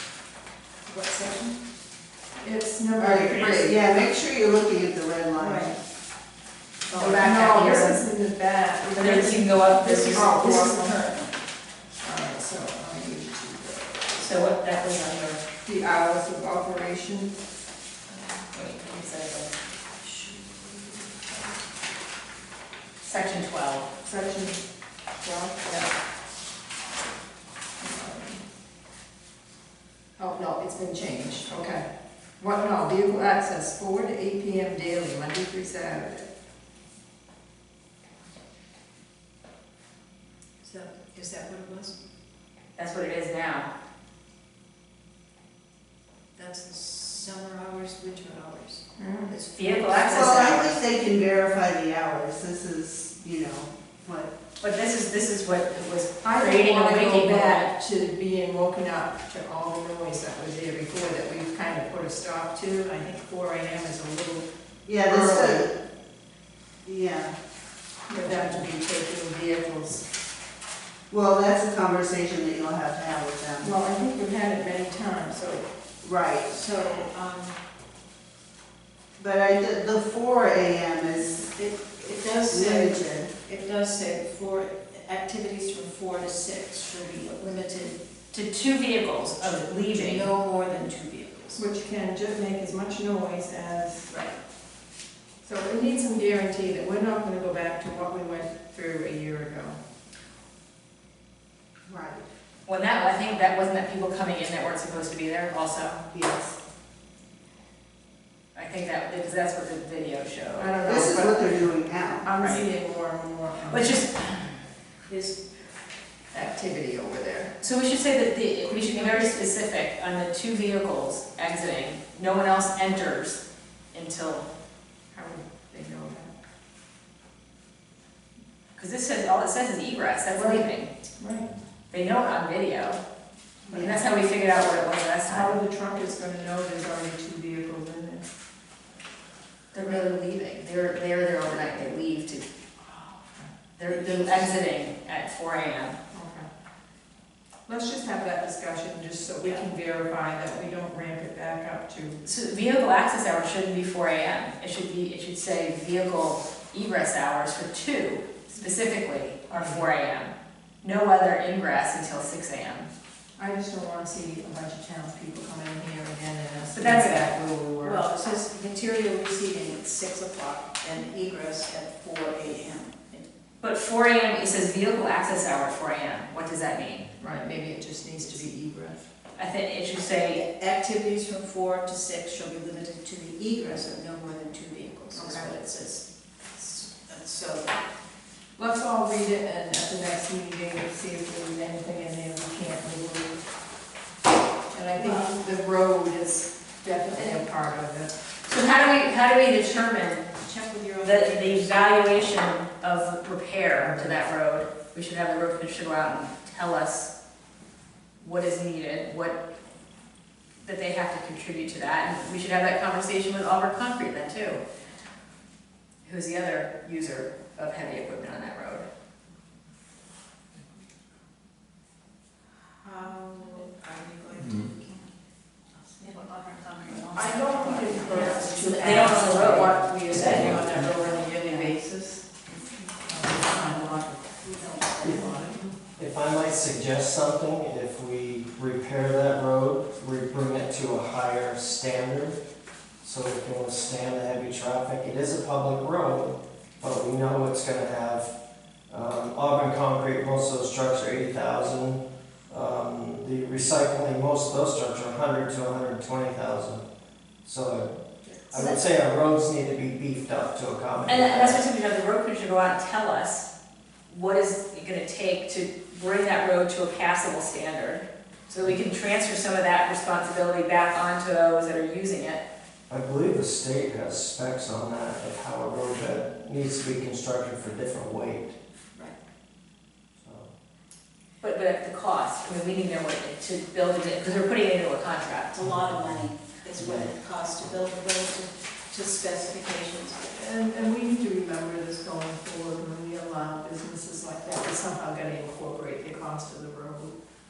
What section? It's number. All right, great, yeah, make sure you're looking at the red line. Right. Go back out Oh, No, here. this is in the back. And then you can go up, This this is, is, oh, this is this the is- current one. All right, so I need to, so what, that was on your, go- the hours of operation. wait, you said it was- Section twelve. Section twelve. Oh, no, it's been changed, okay. What, no, vehicle access, four to eight PM daily, Monday through Saturday. Is that, is that what it was? That's what it is now. That's the summer hours, winter hours. It's Mm-hmm. vehicle Well, I access hours. think they can verify the hours, this is, you know, what, But this is, this is what it was I don't creating a wanna go waking up. back to being woken up to all the noise that was there before that we've kind of put a stop to. I think four AM is a little, yeah, this is, yeah. for them to be taking vehicles. Well, that's a conversation that you'll have to have with them. Well, I think we've had it many times, so, Right, So, um, but I, did- the four AM is it, it does say, limited. it does say four, activities from four to six should be limited To two vehicles of to leaving. no more than two vehicles. which can just make as much noise as Right. So we need some guarantee that we're not gonna go back to what we went through a year ago. Right, Well, that, I think that wasn't that people coming in that weren't supposed to be there also. yes. I think that, because that's what the video I showed. don't This is know, what they're doing now. but I'm Right. seeing more and more um, Which is, Is, activity over there. so we should say that the, we should be very specific on the two vehicles exiting. No one else enters until, How would they know that? because this says, all it says is egress, that's Right. leaving. Right. They know it on video. And that's how we figured out what it was last How time. are the truckers gonna know there's already two vehicles in there? They're really leaving. They're, they're there overnight. They leave to, they're, they're exiting at four AM. Okay. Let's just have that discussion, just so we Yeah. can verify that we don't ramp it back up to. So vehicle access hours shouldn't be four AM. It should be, it should say vehicle egress hours for two specifically are four AM. No other ingress until six AM. I just don't wanna see a bunch of townspeople come in here again and us. But that's- that rule we were- well, it says material receiving at six o'clock and egress at four AM. But four AM, it says vehicle access hour four AM. What does that mean? Right, maybe it just needs to be egress. I think it should say, Activities from four to six shall be limited to the egress of no more than two vehicles, is Okay. what it says. S- So, Let's all read it and at the next meeting, we'll see if there's anything in there we can't remove. And I think the road is definitely a part of it. so how do we, how do we determine check with your The, own. the evaluation of repair to that road, we should have the road commissioner go out and tell us what is needed, what, that they have to contribute to that, and we should have that conversation with Auburn Concrete then too. Who's the other user of heavy equipment on that road? How are you going Mm. to? I don't think it's for us to They don't know what- what we are saying on that road on a yearly basis. If I might suggest something, if we repair that road, we bring it to a higher standard so it can withstand the heavy traffic. It is a public road, but we know it's gonna have, um, Auburn concrete, most of those trucks are eighty thousand. Um, the recycling, most of those trucks are hundred to hundred and twenty thousand. So I would say our roads need to be beefed up to accommodate. And that- that's that. what we should have the road commissioner go out and tell us what is it gonna take to bring that road to a passable standard, so that we can transfer some of that responsibility back onto those that are using it. I believe the state has specs on that of how a road bed needs to be constructed for different weight. Right. So, But, but at the cost, I mean, we need to know what, it- to build it, because we're putting it into a contract. It's a lot of money, is what it costs to build a road to to specifications. And, and we need to remember this going forward, when we allow businesses like that, we somehow gotta incorporate the cost of the road.